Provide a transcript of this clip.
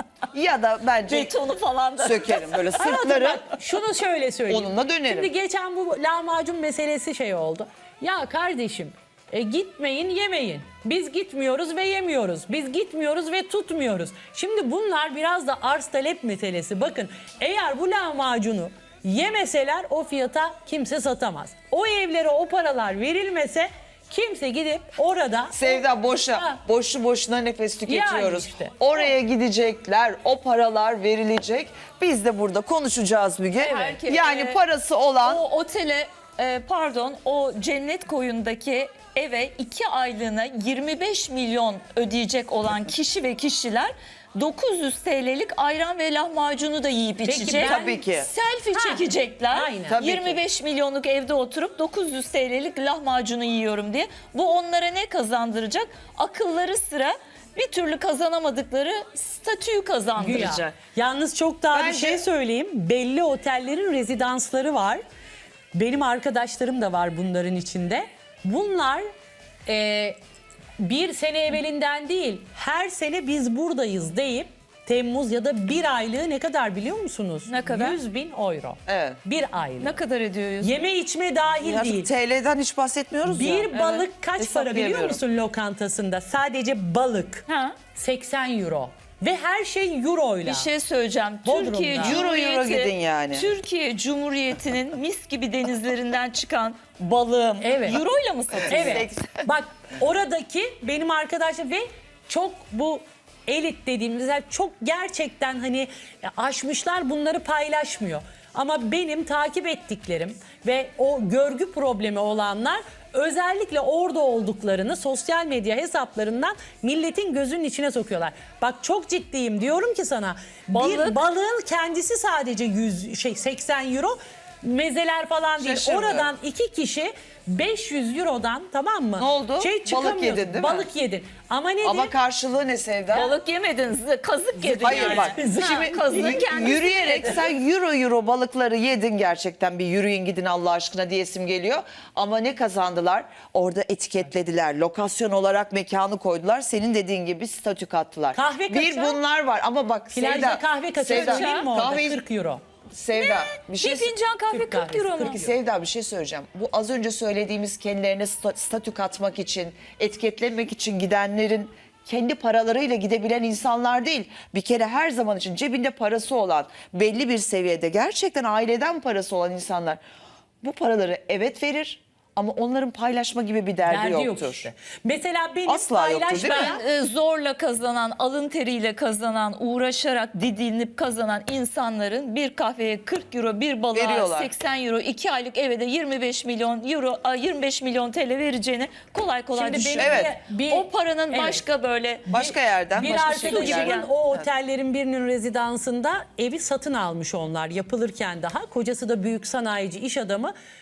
ya da bence Betonu falan da. sökerim böyle sırtları. Şunu şöyle söyleyeyim. Onunla dönerim. Şimdi geçen bu lahmacun meselesi şey oldu. Ya kardeşim e, gitmeyin yemeyin. Biz gitmiyoruz ve yemiyoruz. Biz gitmiyoruz ve tutmuyoruz. Şimdi bunlar biraz da arz talep meselesi. Bakın eğer bu lahmacunu yemeseler o fiyata kimse satamaz. O evlere o paralar verilmese kimse gidip orada Sevda boşa, Ha. boşu boşuna nefes tüketiyoruz. işte. Oraya gidecekler, o paralar verilecek. Biz de burada konuşacağız bir gün. Herkes- Yani parası olan O otele e, pardon o cennet koyundaki eve 2 aylığına 25 milyon ödeyecek olan kişi ve kişiler 900 TL'lik ayran ve lahmacunu da yiyip Peki içecek. ben- Tabii ki. Selfie Ha, çekecekler. aynen. Tabii ki. 25 milyonluk evde oturup 900 TL'lik lahmacunu yiyorum diye. Bu onlara ne kazandıracak? Akılları sıra bir türlü kazanamadıkları statüyü Güya. kazandıracak. Yalnız çok daha bir Bence- şey söyleyeyim. Belli otellerin rezidansları var. Benim arkadaşlarım da var bunların içinde. Bunlar e, bir sene evvelinden değil, her sene biz buradayız deyip Temmuz ya da bir aylığı ne kadar biliyor musunuz? Ne kadar? 100 bin euro. Evet. Bir aylık. Ne kadar ediyor yüz? Yeme içme dahil Ya değil. TL'den hiç bahsetmiyoruz ya. Bir balık kaç para biliyor Hesaplayamıyorum. musun lokantasında? Sadece balık. Ha? 80 euro. Ve her şey euroyla. Bir şey söyleyeceğim. Bodrum'da. Türkiye Euro, euro Cumhuriyeti, gidin yani. Türkiye Cumhuriyeti'nin mis gibi denizlerinden çıkan balığım Evet. euroyla mı satılıyor? Evet. Bak oradaki benim arkadaşım ve çok bu elit dediğimiz çok gerçekten hani aşmışlar bunları paylaşmıyor. Ama benim takip ettiklerim ve o görgü problemi olanlar özellikle orada olduklarını sosyal medya hesaplarından milletin gözünün içine sokuyorlar. Bak çok ciddiyim diyorum ki sana bir Balık- balığın kendisi sadece 100 şey 80 euro mezeler falan değil. Şaşırmıyorum. Oradan iki kişi 500 eurodan tamam mı? Ne oldu? Şey Balık yedin değil mi? Balık yedin. Ama nedir? Ama karşılığı ne Sevda? Balık yemedin, zı- kazık yedin Hayır yani. bak şimdi kazığı kendisi yürüyerek yedi. sen euro euro balıkları yedin gerçekten bir yürüyün gidin Allah aşkına diyesim geliyor. Ama ne kazandılar? Orada etiketlediler. Lokasyon olarak mekanı koydular. Senin dediğin gibi statü kattılar. Kahve bir kaça? bunlar var ama bak Plajda Sevda. kahve kaça Sevda, söyleyeyim mi orada? kahve- 40 euro. Sevda bir şey Bir fincan kahve Türk 40 euro mu? 40 Sevda bir şey söyleyeceğim. Bu az önce söylediğimiz kendilerine sta- statü katmak için, etiketlemek için gidenlerin kendi paralarıyla gidebilen insanlar değil. Bir kere her zaman için cebinde parası olan, belli bir seviyede gerçekten aileden parası olan insanlar bu paraları evet verir Ama onların paylaşma gibi bir derdi, Derdi yok yoktur. işte. Mesela benim Asla yoktur, değil mi? paylaşmayan e, zorla kazanan, alın teriyle kazanan, uğraşarak didinip kazanan insanların bir kahveye 40 euro, bir balığa Veriyorlar. 80 euro, 2 aylık eve de 25 milyon euro, a, 25 milyon TL vereceğini kolay kolay Şimdi düşün. Evet. bir- O paranın Evet. başka böyle Başka yerden, Bir başka şeylerden. arkadaşımın gelen. o otellerin birinin rezidansında evi satın almış onlar yapılırken daha. Kocası da büyük sanayici, iş adamı.